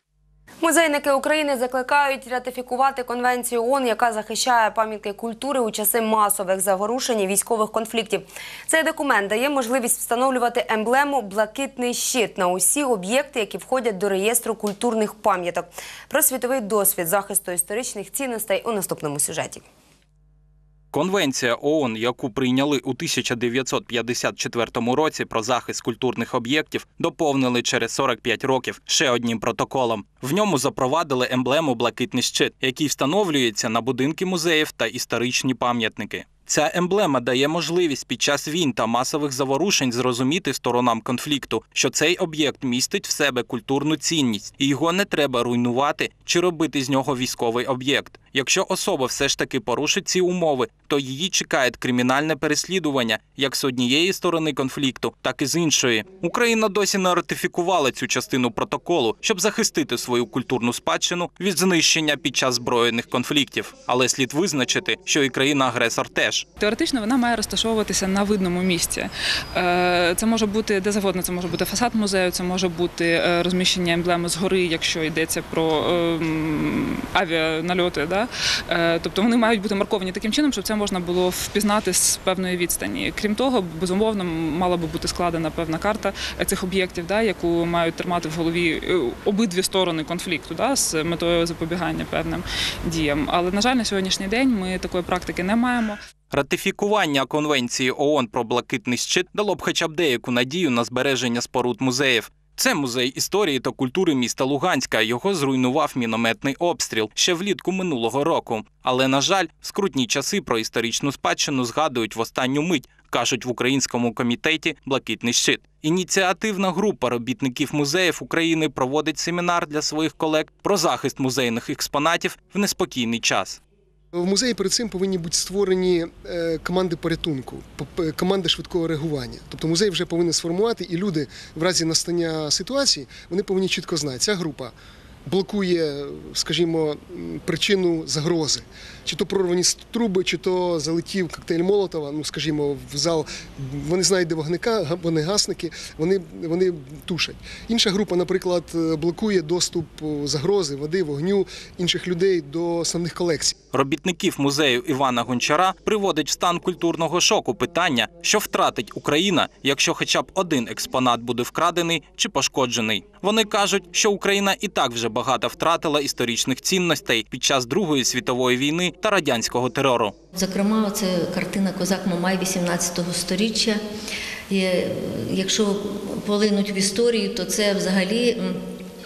Музейники України закликають ратифікувати конвенцію ООН, яка захищає пам'ятки культури у часи масових заворушень і військових конфліктів. Цей документ дає можливість встановлювати емблему Блакитний щит на усі об'єкти, які входять до реєстру культурних пам'яток. Про світовий досвід захисту історичних цінностей у наступному сюжеті. Конвенція ООН, яку прийняли у 1954 році про захист культурних об'єктів, доповнили через 45 років ще одним протоколом. В ньому запровадили емблему Блакитний щит, який встановлюється на будинки музеїв та історичні пам'ятники. Ця емблема дає можливість під час війн та масових заворушень зрозуміти сторонам конфлікту, що цей об'єкт містить в себе культурну цінність, і його не треба руйнувати чи робити з нього військовий об'єкт. Якщо особа все ж таки порушить ці умови, то її чекає кримінальне переслідування як з однієї сторони конфлікту, так і з іншої. Україна досі не ратифікувала цю частину протоколу, щоб захистити свою культурну спадщину від знищення під час збройних конфліктів. Але слід визначити, що і країна-агресор теж. Теоретично вона має розташовуватися на видному місці. Е, Це може бути де завгодно, це може бути фасад музею, це може бути е, розміщення емблеми згори, якщо йдеться про ем, авіанальоти. Да? Е, Тобто вони мають бути марковані таким чином, щоб це можна було впізнати з певної відстані. Крім того, безумовно, мала би бути складена певна карта цих об'єктів, да, яку мають тримати в голові обидві сторони конфлікту да, з метою запобігання певним діям. Але на жаль, на сьогоднішній день ми такої практики не маємо. Ратифікування конвенції ООН про блакитний щит дало б хоча б деяку надію на збереження споруд музеїв. Це музей історії та культури міста Луганська. Його зруйнував мінометний обстріл ще влітку минулого року. Але на жаль, в скрутні часи про історичну спадщину згадують в останню мить, кажуть в українському комітеті Блакитний щит. Ініціативна група робітників музеїв України проводить семінар для своїх колег про захист музейних експонатів в неспокійний час. В музеї перед цим повинні бути створені е, команди порятунку, команди швидкого реагування. Тобто музей вже повинен сформувати, і люди в разі настання ситуації вони повинні чітко знати, ця група блокує, скажімо, причину загрози. Чи то прорвані труби, чи то залетів коктейль Молотова, ну скажімо, в зал. Вони знають, де вогника, га- вони вони, тушать. Інша група, наприклад, е, блокує доступ е, загрози, води, вогню інших людей до основних колекцій. Робітників музею Івана Гончара приводить в стан культурного шоку питання, що втратить Україна, якщо хоча б один експонат буде вкрадений чи пошкоджений. Вони кажуть, що Україна і так вже багато втратила історичних цінностей під час Другої світової війни та радянського терору. Зокрема, це картина Козак Мамай 18 сторіччя. Якщо полинуть в історію, то це взагалі.